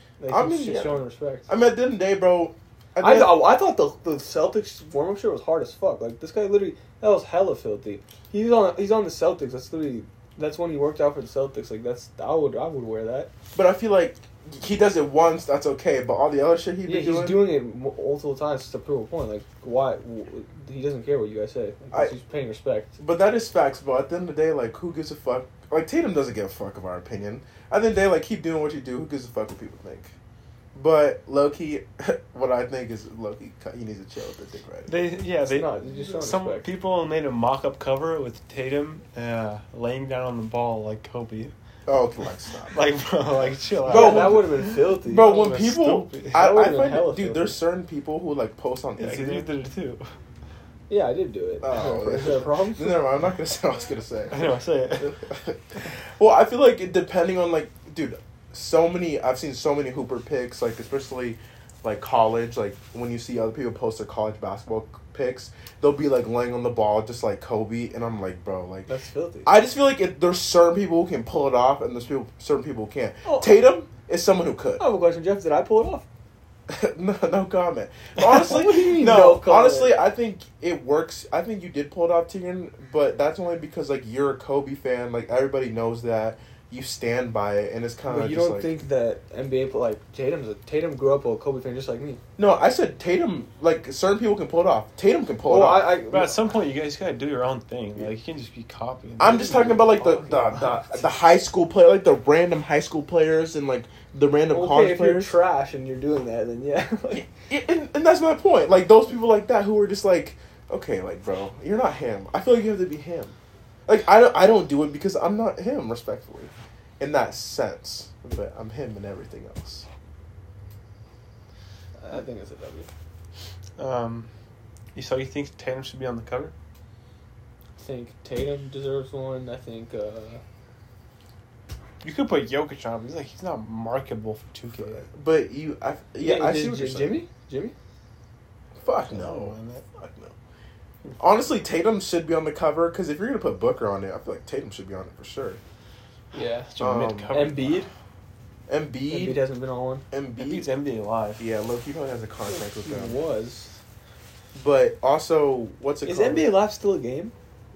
Like, I he's mean, just yeah. showing respect. I mean, at the end of the day, bro. at the I, end- th- I thought the the Celtics warm up shirt was hard as fuck. Like this guy literally that was hella filthy. He's on he's on the Celtics. That's literally that's when he worked out for the Celtics. Like that's I would I would wear that. but I feel like he does it once. That's okay. But all the other shit he Yeah, been he's doing, doing it mo- multiple times just to prove a point. Like why w- he doesn't care what you guys say. Like, I- he's paying respect. But that is facts, bro. At the end of the day, like, who gives a fuck? Like, Tatum doesn't give a fuck of our opinion. At the end of the day, like, keep doing what you do. Who gives a fuck what people think? But Loki, what I think is Loki, he needs to chill with the dick right. They yeah they not, it's just showing some respect. people made a mock up cover with Tatum uh, laying down on the ball like Kobe Oh, okay, like, stop. like bro like chill out Bro, yeah, that when- would have been filthy. Bro, that when was people, stupid. I, That would've I been find, hella it, dude, stupid. there's certain people who like post on yeah, 'cause you Instagram. did it too yeah, I did do it. Oh, is that a problem? No, never mind. I'm not gonna say what I was gonna say. I know I say it well, I feel like it depending on like, dude, so many. I've seen so many Hooper picks, like especially like college. Like when you see other people post their college basketball c- picks, they'll be like laying on the ball, just like Kobe, and I'm like, bro, like. That's filthy. I just feel like it, there's certain people who can pull it off, and there's people, certain people who can't. Oh. Tatum is someone who could. I have a question, Jeff. Did I pull it off? no, no comment. Honestly, What do you mean, no. no comment? Honestly, I think it works. I think you did pull it off, Tegan, but that's only because like you're a Kobe fan. Like everybody knows that you stand by it, and it's kind But of you Uh, just don't like think that NBA pl- like Tatum's a, Tatum grew up a Kobe fan just like me. no. I said Tatum. Like certain people can pull it off. Tatum can pull Well, it off. I, I but at some point you guys gotta do your own thing like you can just be copying I'm just talking about like the the, the, the high school player, like the random high school players, and like the random okay, college if you're players. trash and you're doing that, then yeah. Yeah, and, and that's my point. Like those people like that who are just like, okay, like bro, you're not him. I feel like you have to be him. Like I don't, I don't do it because I'm not him, respectfully, in that sense. But I'm him and everything else. I think it's a W. Um, you so you think Tatum should be on the cover? I think Tatum deserves one. I think uh, You could put Jokic on. But he's like he's not marketable for two K. But you, I, yeah, I see did- what did you're saying. Jimmy. Jimmy. Fuck no. Fuck no. Honestly, Tatum should be on the cover because if you're gonna put Booker on it, I feel like Tatum should be on it for sure. Yeah. Um, mid cover. Embiid. Embiid Embiid, hasn't been on one. Embiid's Embiid, NBA live. yeah, Loki probably has a contract with He them. was. But also, what's it Is called? NBA Live still a game?